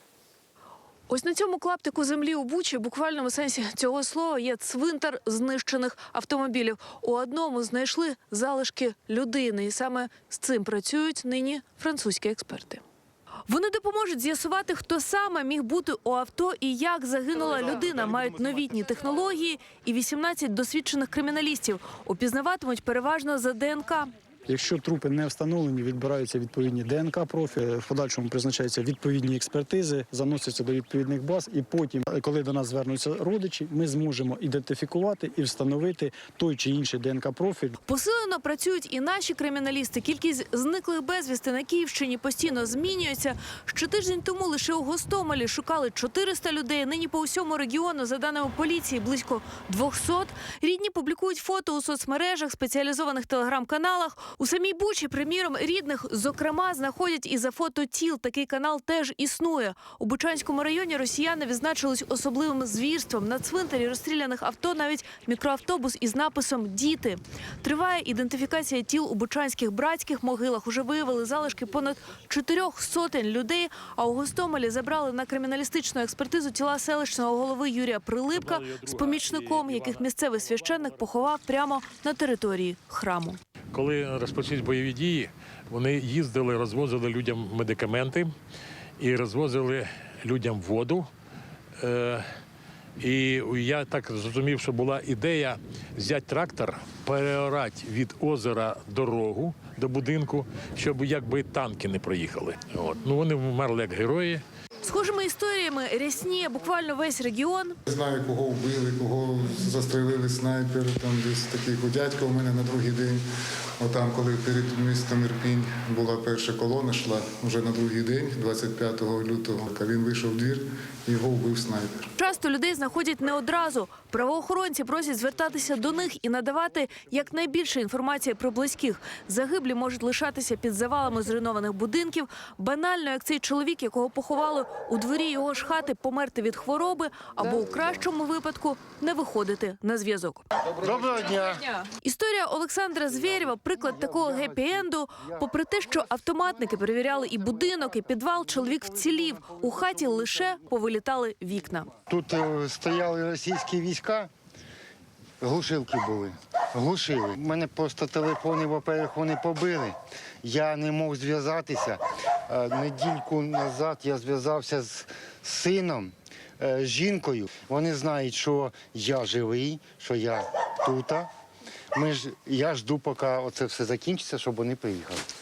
Ось на цьому клаптику землі у Бучі, буквальному сенсі цього слова, є цвинтар знищених автомобілів. У одному знайшли залишки людини, і саме з цим працюють нині французькі експерти. Вони допоможуть з'ясувати, хто саме міг бути у авто і як загинула людина. Мають новітні технології і 18 досвідчених криміналістів. Опізнаватимуть переважно за ДНК. Якщо трупи не встановлені, відбираються відповідні ДНК профілі, в подальшому призначаються відповідні експертизи, заносяться до відповідних баз, і потім, коли до нас звернуться родичі, ми зможемо ідентифікувати і встановити той чи інший ДНК профіль. Посилено працюють і наші криміналісти. Кількість зниклих безвісти на Київщині постійно змінюється. Ще тиждень тому лише у Гостомелі шукали 400 людей. Нині по усьому регіону, за даними поліції, близько 200. Рідні публікують фото у соцмережах, спеціалізованих телеграм-каналах. У самій Бучі, приміром, рідних, зокрема, знаходять і за фото тіл. Такий канал теж існує. У Бучанському районі росіяни відзначились особливим звірством. На цвинтарі розстріляних авто навіть мікроавтобус із написом Діти. Триває ідентифікація тіл у бучанських братських могилах. Уже виявили залишки понад чотирьох сотень людей. А у Гостомелі забрали на криміналістичну експертизу тіла селищного голови Юрія Прилипка з помічником, яких місцевий священник поховав прямо на території храму. Коли розпочались бойові дії, вони їздили, розвозили людям медикаменти і розвозили людям воду. Е, і я так зрозумів, що була ідея взяти трактор, переорати від озера дорогу до будинку, щоб якби танки не проїхали. От. Ну вони вмерли як герої. Схожими історіями рясніє буквально весь регіон. Знаю, кого вбили, кого застрелили снайпер, там десь таких у дядька у мене на другий день. Отам, коли перед містом Ірпінь була перша колона, йшла вже на другий день, 25 лютого. Він вийшов в двір, його вбив снайпер. Часто людей знаходять не одразу. Правоохоронці просять звертатися до них і надавати якнайбільше інформації про близьких. Загиблі можуть лишатися під завалами зруйнованих будинків. Банально, як цей чоловік, якого поховали у дворі його ж хати, померти від хвороби або у кращому випадку не виходити на зв'язок. Доброго дня. Історія Олександра Звєрєва – приклад такого гепі-енду. Попри те, що автоматники перевіряли і будинок, і підвал, чоловік вцілів. У хаті лише повилітали вікна. Тут е, стояли російські війська, глушилки були. Глушили. Мене просто телефони, во-первых, вони побили. Я не мог зв'язатися. Е, Недільку назад я зв'язався з сином, е, жінкою. Вони знають, що я живий, що я тут. Ми ж, я жду, поки оце все закінчиться, щоб вони приїхали.